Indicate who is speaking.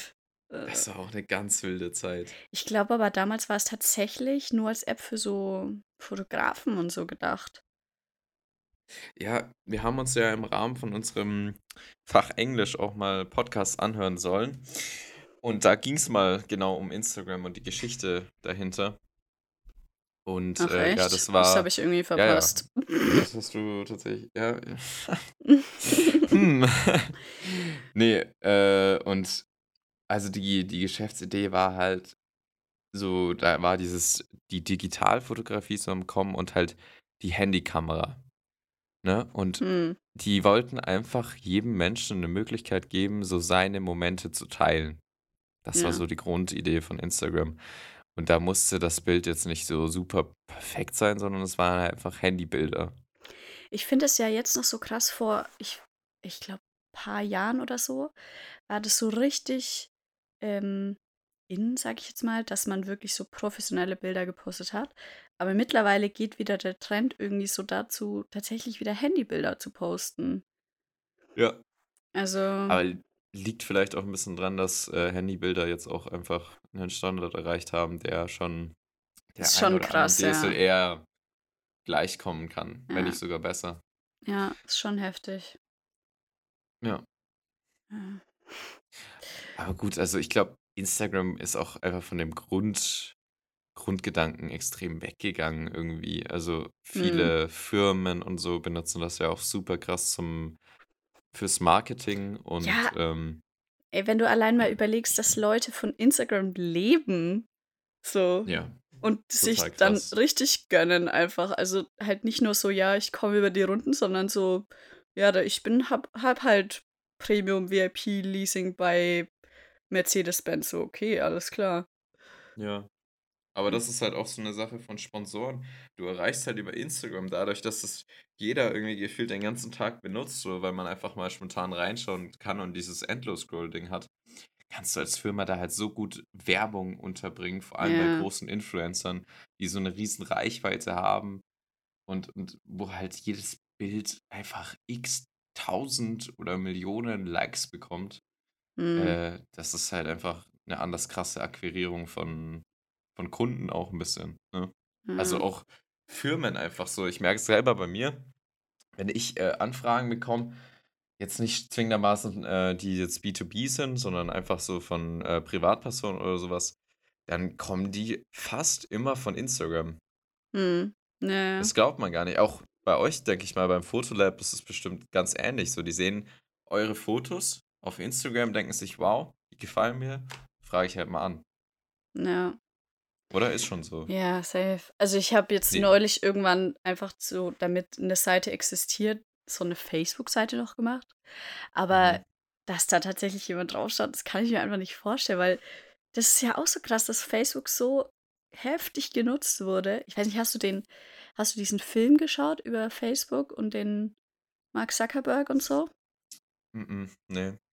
Speaker 1: Das war auch 'ne ganz wilde Zeit.
Speaker 2: Ich glaube aber, damals war es tatsächlich nur als App für so Fotografen und so gedacht.
Speaker 1: Ja, wir haben uns ja im Rahmen von unserem Fach Englisch auch mal Podcasts anhören sollen. Und da ging's mal genau um Instagram und die Geschichte dahinter. Und,
Speaker 2: Ach
Speaker 1: äh, ja, das
Speaker 2: Das
Speaker 1: war
Speaker 2: habe ich irgendwie
Speaker 1: ja, ja.
Speaker 2: verpasst.
Speaker 1: Das hast du tatsächlich ja. Hm. Ne, äh, und also die die Geschäftsidee war halt so da war dieses die Digitalfotografie so am Kommen und halt die Handykamera, ne? Und
Speaker 2: Mhm.
Speaker 1: die wollten einfach jedem Menschen 'ne Möglichkeit geben, so seine Momente zu teilen. Das war
Speaker 2: Ja.
Speaker 1: so die Grundidee von Instagram. Und da musste das Bild jetzt nicht so super perfekt sein, sondern es waren halt einfach Handybilder.
Speaker 2: Ich finde es ja jetzt noch so krass vor ich ich glaube, paar Jahren oder so, war das so richtig, ähm, in, sage ich jetzt mal, dass man wirklich so professionelle Bilder gepostet hat. Aber mittlerweile geht wieder der Trend irgendwie so dazu, tatsächlich wieder Handybilder zu posten.
Speaker 1: Ja.
Speaker 2: Also
Speaker 1: Aber liegt vielleicht auch ein bisschen dran, dass, äh, Handybilder jetzt auch einfach einen Standard erreicht haben, der schon der
Speaker 2: Ist
Speaker 1: ein
Speaker 2: schon krass, ja.
Speaker 1: DSLR gleichkommen kann, wenn
Speaker 2: Ja.
Speaker 1: nicht sogar besser.
Speaker 2: Ja, ist schon heftig.
Speaker 1: Ja.
Speaker 2: Ja.
Speaker 1: Aber gut, also ich glaube, Instagram ist auch einfach von dem Grund Grundgedanken extrem weggegangen irgendwie. Also
Speaker 2: Mhm.
Speaker 1: viele Firmen und so benutzen das ja auch super krass zum fürs Marketing und,
Speaker 2: Ja.
Speaker 1: ähm
Speaker 2: Ey, wenn du allein mal überlegst, dass Leute von Instagram leben, so
Speaker 1: Ja,
Speaker 2: und sich
Speaker 1: total
Speaker 2: dann
Speaker 1: krass.
Speaker 2: richtig gönnen einfach. Also halt nicht nur so, ja, ich komme über die Runden, sondern so, ja, da ich bin habe habe halt Premium VIP Leasing bei Mercedes-Benz, so okay, alles klar.
Speaker 1: Ja. Aber das ist halt auch so 'ne Sache von Sponsoren. Du erreichst halt über Instagram dadurch, dass es jeder irgendwie gefühlt den ganzen Tag benutzt, so, weil man einfach mal spontan reinschauen kann und dieses Endlos-Scroll-Ding hat. Kannst du als Firma da halt so gut Werbung unterbringen, vor allem bei
Speaker 2: Ja.
Speaker 1: großen Influencern, die so 'ne riesen Reichweite haben und und wo halt jedes Bild einfach X Tausend oder Millionen Likes bekommt.
Speaker 2: Mhm.
Speaker 1: Äh, das ist halt einfach 'ne anders krasse Akquirierung von von Kunden auch 'n bisschen, ne? Also
Speaker 2: Ja.
Speaker 1: auch Firmen einfach so. Ich merke es selber bei mir, wenn ich, äh, Anfragen bekomme, jetzt nicht zwingendermaßen, äh, die jetzt B2B sind, sondern einfach so von, äh, Privatpersonen oder so was, dann kommen die fast immer von Instagram.
Speaker 2: Mhm. Ja, ja.
Speaker 1: Das glaubt man gar nicht. Auch bei euch, denke ich mal, beim Fotolab ist es bestimmt ganz ähnlich so. Die sehen eure Fotos auf Instagram, denken sich: „Wow, die gefallen mir, frage ich halt mal an.“
Speaker 2: Ja.
Speaker 1: Oder? Ist schon so.
Speaker 2: Ja, safe. Also, ich habe jetzt
Speaker 1: Ne.
Speaker 2: neulich irgendwann einfach so, damit 'ne Seite existiert, so 'ne Facebook-Seite noch gemacht. Aber
Speaker 1: Mhm.
Speaker 2: dass da tatsächlich jemand drauf schaut, das kann ich mir einfach nicht vorstellen, weil das ist ja auch so krass, dass Facebook so heftig genutzt wurde. Ich weiß nicht, hast du den hast du diesen Film geschaut über Facebook und den Mark Zuckerberg und so?
Speaker 1: Mm,